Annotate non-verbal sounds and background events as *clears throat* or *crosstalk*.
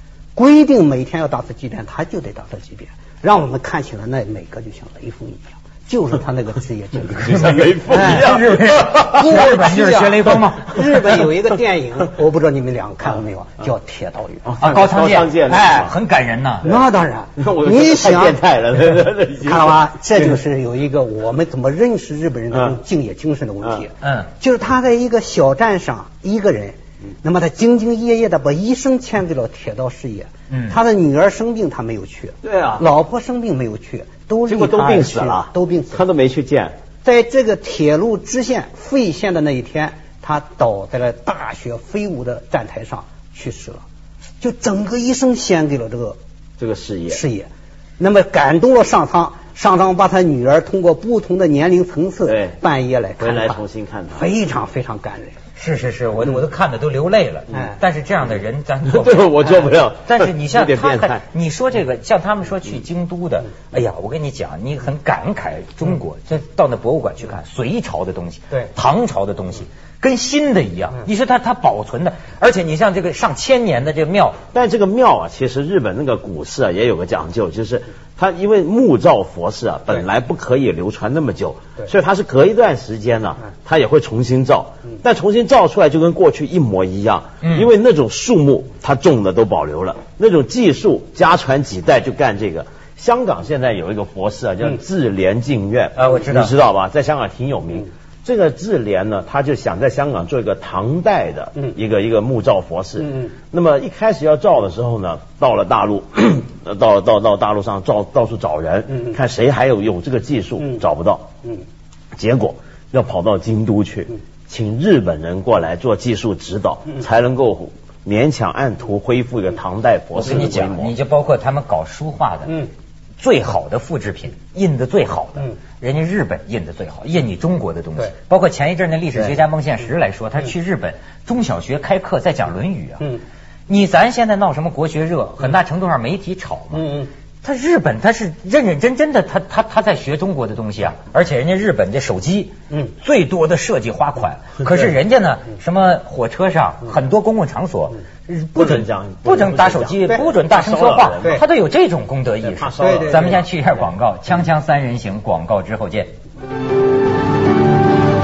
规定每天要打扫几遍，他就得打扫几遍，让我们看起来那每个就像雷锋一样，就是他那个职业 *laughs* 经历。就像 *laughs* 雷锋一样哎日本日本就是学雷锋嘛 *laughs* 日本 *laughs* 有一个电影，我不知道你们两个看过没有，叫《铁道员》。啊，高仓高仓健健，哎，嗯很感人呐。那当然 *laughs* 我，觉得你太想变态 *laughs* 了这已经看到吧？这就是有一个我们怎么认识日本人的这种嗯敬业精神的问题。嗯嗯就是他在一个小站上一个人，嗯那么他兢兢业业的把一生献给了铁道事业。嗯他的女儿生病他没有去， *laughs* 对啊老婆生病没有去，都结离果都他而病死去了，都病死了他都没去见。在这个铁路支线废线的那一天，他倒在了大雪飞舞的站台上去世了，就整个一生献给了这个这个事业事业，那么感动了上苍，上苍把他女儿通过不同的年龄层次对，半夜来看回来他重新看他非常非常感人。是是是，我我都看的都流泪了。嗯但是这样的人咱 *laughs* 做嗯对我做不了哎但是你有像点他变态嗯看，你说这个像他们说去京都的，哎呀，我跟你讲，你很感慨中国，嗯就到那博物馆去看隋朝的东西，对唐朝的东西。跟新的一样嗯，你说它它保存的，而且你像这个上千年的这个庙，但这个庙啊，其实日本那个古寺啊也有个讲究，就是它因为木造佛寺啊，本来不可以流传那么久对，所以它是隔一段时间呢、嗯它也会重新造嗯，但重新造出来就跟过去一模一样，嗯因为那种树木它种的都保留了，那种技术家传几代就干这个。香港现在有一个佛寺啊，叫嗯智莲净院啊我知道你知道吧？在香港挺有名。嗯这个智莲呢，他就想在香港做一个唐代的嗯一个、一个木造佛寺。嗯那么一开始要造的时候呢，到了大陆， *clears throat* 呃到到到大陆上到到处找人，嗯看谁还有有这个技术，嗯找不到，嗯，结果要跑到京都去，嗯请日本人过来做技术指导，嗯才能够勉强按图恢复一个唐代佛我寺跟的你规讲，模你。就包括他们搞书画的，嗯，最好的复制品，印的最好的嗯，人家日本印的最好，印你中国的东西对。包括前一阵的历史学家孟宪实来说，他去日本中小学开课在讲《论语》啊。嗯你咱现在闹什么国学热，很大程度上媒体炒嘛。嗯嗯他日本他是认认真真的，他他他在学中国的东西啊，而且人家日本这手机，嗯最多的设计 *laughs* 花款，可是人家呢，嗯什么火车上很多公共场所呃不准讲不准打手机，对不准大声说怕话骚扰人，对他都有这种公德意识。怕骚扰人对对对咱们先去一下广告，锵锵三人行广告之后见。